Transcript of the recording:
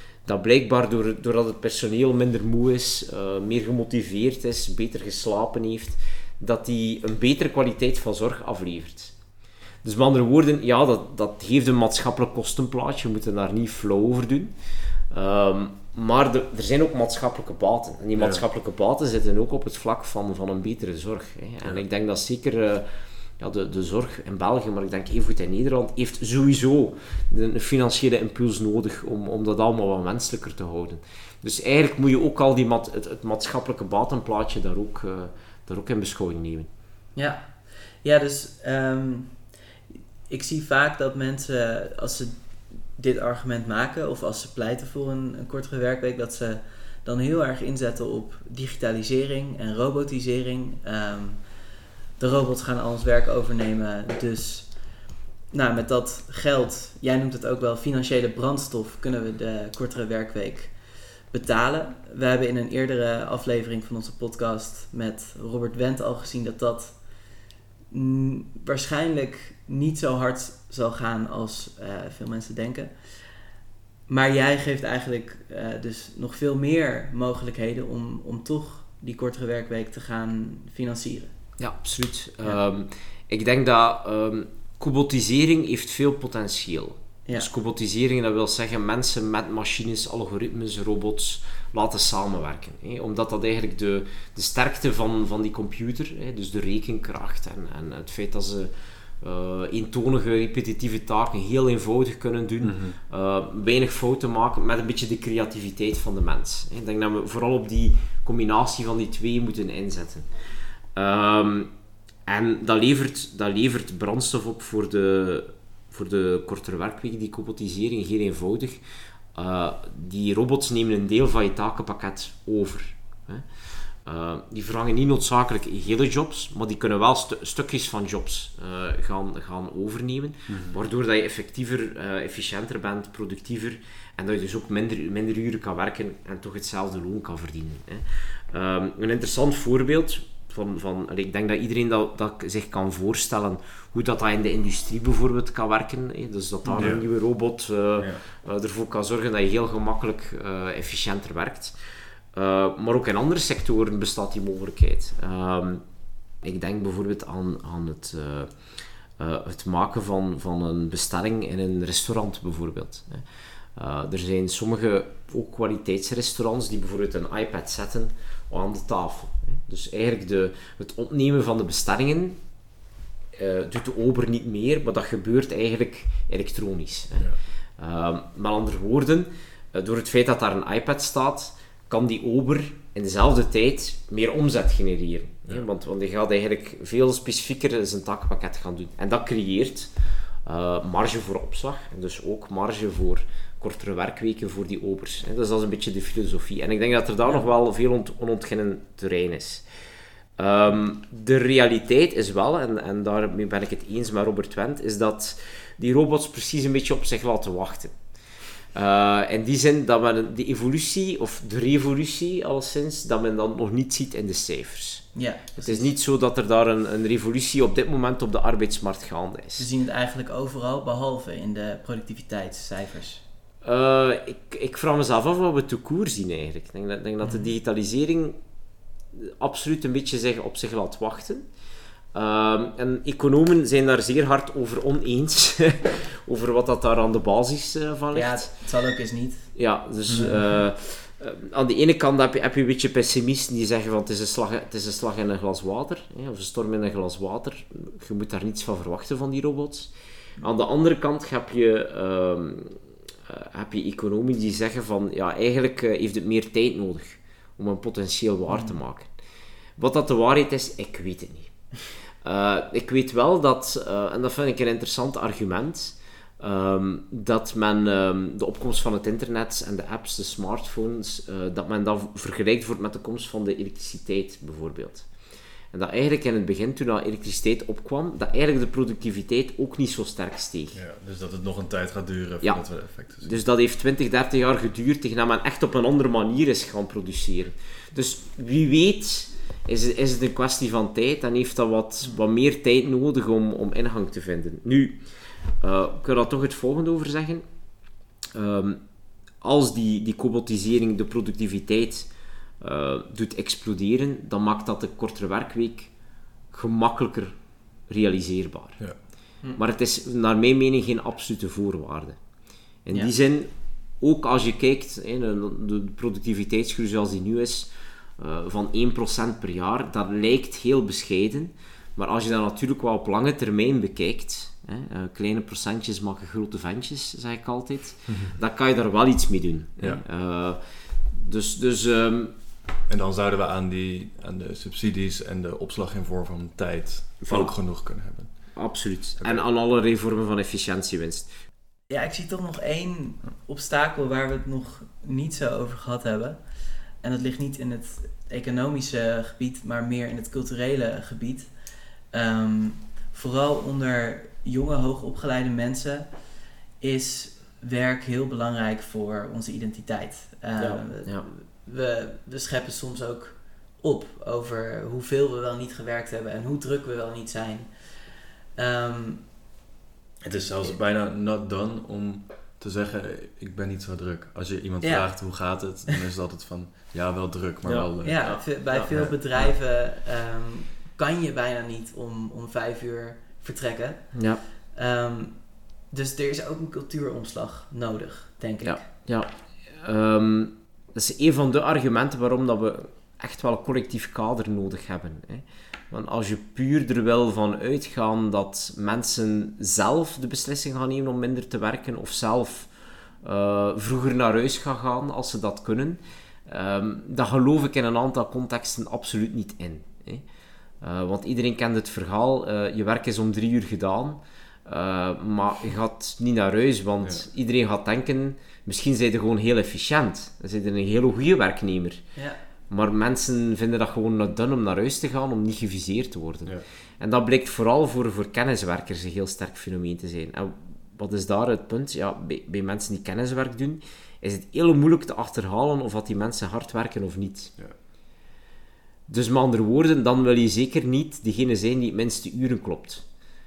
Dat blijkbaar door, doordat het personeel minder moe is, uh, meer gemotiveerd is, beter geslapen heeft, dat die een betere kwaliteit van zorg aflevert. Dus met andere woorden, ja, dat, dat heeft een maatschappelijk kostenplaatje. We moeten daar niet flow over doen. Um, maar er zijn ook maatschappelijke baten. En die maatschappelijke baten zitten ook op het vlak van, van een betere zorg. Hè. En ik denk dat zeker uh, ja, de, de zorg in België, maar ik denk even goed in Nederland, heeft sowieso een financiële impuls nodig om, om dat allemaal wat menselijker te houden. Dus eigenlijk moet je ook al die het, het maatschappelijke batenplaatje daar ook, uh, daar ook in beschouwing nemen. Ja, ja dus um, ik zie vaak dat mensen, als ze dit argument maken of als ze pleiten voor een, kortere werkweek, dat ze dan heel erg inzetten op digitalisering en robotisering. Um, de robots gaan al ons werk overnemen, dus nou, met dat geld, jij noemt het ook wel financiële brandstof, kunnen we de kortere werkweek betalen. We hebben in een eerdere aflevering van onze podcast met Robert Wendt al gezien dat dat waarschijnlijk niet zo hard zal gaan als uh, veel mensen denken. Maar jij geeft eigenlijk uh, dus nog veel meer mogelijkheden om, om toch die kortere werkweek te gaan financieren. Ja, absoluut. Ja. Um, ik denk dat um, robotisering heeft veel potentieel. Ja. Dus robotisering, dat wil zeggen mensen met machines, algoritmes, robots laten samenwerken. Hè? Omdat dat eigenlijk de, de sterkte van, van die computer, hè? dus de rekenkracht en, en het feit dat ze uh, eentonige repetitieve taken heel eenvoudig kunnen doen, mm weinig fouten maken met een beetje de creativiteit van de mens. Ik denk dat we vooral op die combinatie van die twee moeten inzetten. Um, en dat levert, dat levert brandstof op voor de, voor de kortere werkweek, die robotisering, heel eenvoudig. Uh, die robots nemen een deel van je takenpakket over. Hè. Uh, die vervangen niet noodzakelijk hele jobs, maar die kunnen wel stu stukjes van jobs uh, gaan, gaan overnemen, mm -hmm. waardoor dat je effectiever, efficiënter bent, productiever en dat je dus ook minder, minder uren kan werken en toch hetzelfde loon kan verdienen. Hè. Um, een interessant voorbeeld, van, van, ik denk dat iedereen dat, dat zich kan voorstellen hoe dat, dat in de industrie bijvoorbeeld kan werken. Hè. Dus dat daar een nieuwe robot uh, ja. uh, ervoor kan zorgen dat je heel gemakkelijk uh, efficiënter werkt. maar ook in andere sectoren bestaat die mogelijkheid. Ehm, ik denk bijvoorbeeld aan, aan het, het maken van, van een bestelling in een restaurant bijvoorbeeld. Hè. er zijn sommige ook kwaliteitsrestaurants die bijvoorbeeld een iPad zetten aan de tafel. Dus eigenlijk de, het opnemen van de bestellingen uh, doet de ober niet meer, maar dat gebeurt eigenlijk elektronisch. Hè. Ja. Uh, met andere woorden, door het feit dat daar een iPad staat, kan die ober in dezelfde tijd meer omzet genereren. Want, want die gaat eigenlijk veel specifieker zijn takpakket gaan doen. En dat creëert uh, marge voor opslag en dus ook marge voor kortere werkweken voor die obers. Dus dat is een beetje de filosofie. En ik denk dat er daar nog wel veel ont onontginnen terrein is. Um, de realiteit is wel, en, en daarmee ben ik het eens met Robert Wendt, is dat die robots precies een beetje op zich laten wachten. Uh, in die zin dat men de evolutie, of de revolutie alleszins, dat men dan nog niet ziet in de cijfers. Ja, het is niet zo dat er daar een, een, revolutie op dit moment op de arbeidsmarkt gaande is. We zien het eigenlijk overal, behalve in de productiviteitscijfers. Uh, ik, ik vraag mezelf af wat we te koer zien eigenlijk. Ik denk dat, denk dat de mhm. digitalisering absoluut een beetje zich op zich laat wachten. Uh, en economen zijn daar zeer hard over oneens, over wat dat daar aan de basis uh, van ligt. Ja, het zal ook eens niet. Ja, dus uh, aan de ene kant heb je, heb je een beetje pessimisten die zeggen van het is een slag, het is een slag in een glas water, hè, of een storm in een glas water. Je moet daar niets van verwachten van die robots. Aan de andere kant heb je, uh, heb je economen die zeggen van ja, eigenlijk heeft het meer tijd nodig om een potentieel waar te mm. maken. Wat dat de waarheid is, ik weet het niet. Uh, ik weet wel dat, uh, en dat vind ik een interessant argument, um, dat men um, de opkomst van het internet en de apps, de smartphones, uh, dat men dat vergelijkt wordt met de komst van de elektriciteit bijvoorbeeld. En dat eigenlijk in het begin, toen dat elektriciteit opkwam, dat eigenlijk de productiviteit ook niet zo sterk steeg. Ja, dus dat het nog een tijd gaat duren voordat ja. we effecten zien. Dus dat heeft 20, 30 jaar geduurd tegen dat men echt op een andere manier is gaan produceren. Dus wie weet is, is het een kwestie van tijd en heeft dat wat, wat meer tijd nodig om, om ingang te vinden. Nu, uh, ik wil daar toch het volgende over zeggen. Ehm, als die, die cobotisering de productiviteit uh, doet exploderen, dan maakt dat de kortere werkweek gemakkelijker realiseerbaar. Ja. Hm. Maar het is naar mijn mening geen absolute voorwaarde. In die zin, ook als je kijkt, de, de productiviteitsgroei zoals die nu is, uh, van 1% per jaar, dat lijkt heel bescheiden. Maar als je dat natuurlijk wel op lange termijn bekijkt, hè, uh, kleine procentjes maken grote ventjes, zeg ik altijd, mhm. dan kan je daar wel iets mee doen. Ja. Uh, dus, dus um, en dan zouden we aan, die, aan de subsidies en de opslag in vorm van tijd ook genoeg kunnen hebben. Absoluut. En aan alle vormen van efficiëntiewinst. Ja, ik zie toch nog één obstakel waar we het nog niet zo over gehad hebben. En dat ligt niet in het economische gebied, maar meer in het culturele gebied. Ehm, vooral onder jonge, hoogopgeleide mensen is werk heel belangrijk voor onze identiteit. ja, ehm, ja we, we scheppen soms ook op over hoeveel we wel niet gewerkt hebben en hoe druk we wel niet zijn. Ehm, het is zelfs bijna not done om te zeggen, ik ben niet zo druk. Als je iemand vraagt hoe gaat het, dan is het altijd van, ja wel druk, maar wel leuk. Ja, bij veel bedrijven ehm, kan je bijna niet om, om vijf uur vertrekken. Ja. Ehm, dus er is ook een cultuuromslag nodig, denk ik. Ja, ja dat is een van de argumenten waarom dat we echt wel een collectief kader nodig hebben. Hè. Want als je puur er wil van uitgaan dat mensen zelf de beslissing gaan nemen om minder te werken of zelf uh, vroeger naar huis gaan gaan als ze dat kunnen, um, dan geloof ik in een aantal contexten absoluut niet in. Hè. Uh, want iedereen kent het verhaal, uh, je werk is om drie uur gedaan, maar je gaat niet naar huis, want iedereen gaat denken Misschien zijn ze gewoon heel efficiënt. Dan zijn ze een hele goede werknemer. Ja. Maar mensen vinden dat gewoon not dun om naar huis te gaan, om niet geviseerd te worden. Ja. En dat blijkt vooral voor, voor kenniswerkers een heel sterk fenomeen te zijn. En wat is daar het punt? Ja, bij, bij mensen die kenniswerk doen, is het heel moeilijk te achterhalen of dat die mensen hard werken of niet. Ja. Dus met andere woorden, dan wil je zeker niet degene zijn die het minste uren klopt.